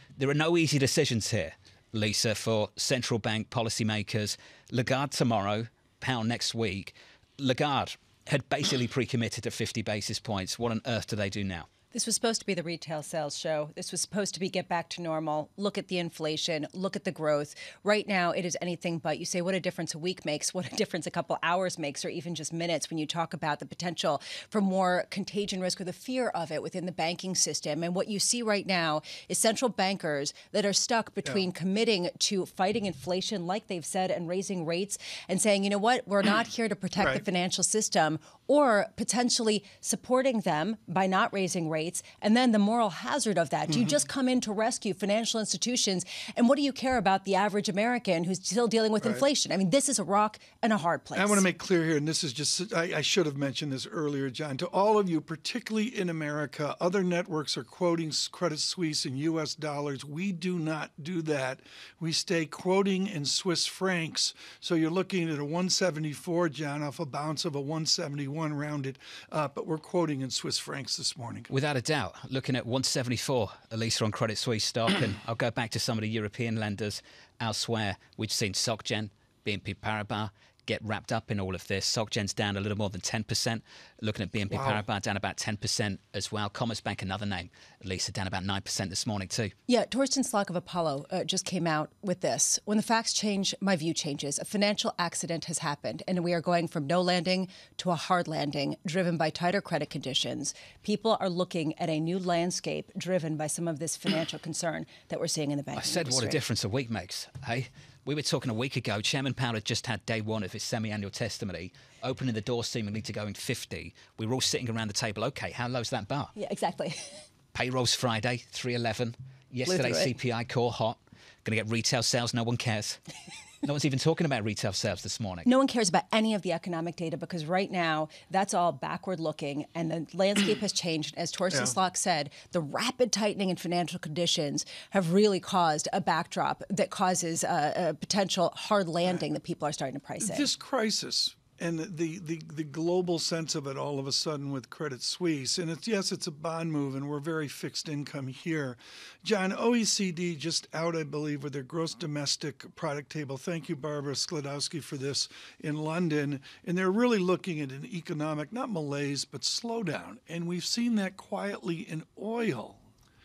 There are no easy decisions here. Lisa, for central bank policymakers. Lagarde tomorrow, Powell next week. Lagarde had basically pre committed to 50 basis points. What on earth do they do now? This was supposed to be the retail sales show. This was supposed to be get back to normal. Look at the inflation. Look at the growth. Right now, it is anything but. You say what a difference a week makes, what a difference a couple hours makes, or even just minutes when you talk about the potential for more contagion risk or the fear of it within the banking system. And what you see right now is central bankers that are stuck between yeah. committing to fighting inflation, like they've said, and raising rates and saying, you know what, we're not here to protect right. the financial system, or potentially supporting them by not raising rates. And then the moral hazard of that. Mm-hmm. Do you mm-hmm. just come in to rescue financial institutions? And what do you care about the average American who's still dealing with right. inflation? I mean, this is a rock and a hard place. I want to make clear here, and this is just, I, I should have mentioned this earlier, John, to all of you, particularly in America, other networks are quoting Credit Suisse in US dollars. We do not do that. We stay quoting in Swiss francs. So you're looking at a 174, John, off a bounce of a 171 one rounded, uh, but we're quoting in Swiss francs this morning. Without a doubt, looking at 174, Elisa on Credit Suisse stock, and I'll go back to some of the European lenders elsewhere. We've seen SocGen, BNP Paribas, get wrapped up in all of this. SocGen's down a little more than 10%. Looking at BNP wow. Paribas, down about 10% as well. Commerzbank, another name, Lisa, down about 9% this morning too. Yeah, Torsten Slok of Apollo uh, just came out with this. When the facts change, my view changes. A financial accident has happened, and we are going from no landing to a hard landing, driven by tighter credit conditions. People are looking at a new landscape driven by some of this financial concern that we're seeing in the banking I said industry. what a difference a week makes, hey? We were talking a week ago. Chairman Powell had just had day one of his semi-annual testimony, opening the door seemingly to going 50. We were all sitting around the table. Okay, how low's that bar? Yeah, exactly. Payrolls Friday, 311. Yesterday, CPI core hot. Going to get retail sales. No one cares. No one's even talking about retail sales this morning. No one cares about any of the economic data because right now that's all backward looking and the landscape has changed. As Torsten Yeah. Slok said, the rapid tightening in financial conditions have really caused a backdrop that causes a, a potential hard landing that people are starting to price in. This crisis and the, the, the global sense of it all of a sudden with Credit Suisse, and it's yes, it's a bond move, and we're very fixed income here. John, OECD just out, I believe, with their gross domestic product table. Thank you, Barbara Sklodowski, for this in London. And they're really looking at an economic, not malaise, but slowdown. And we've seen that quietly in oil.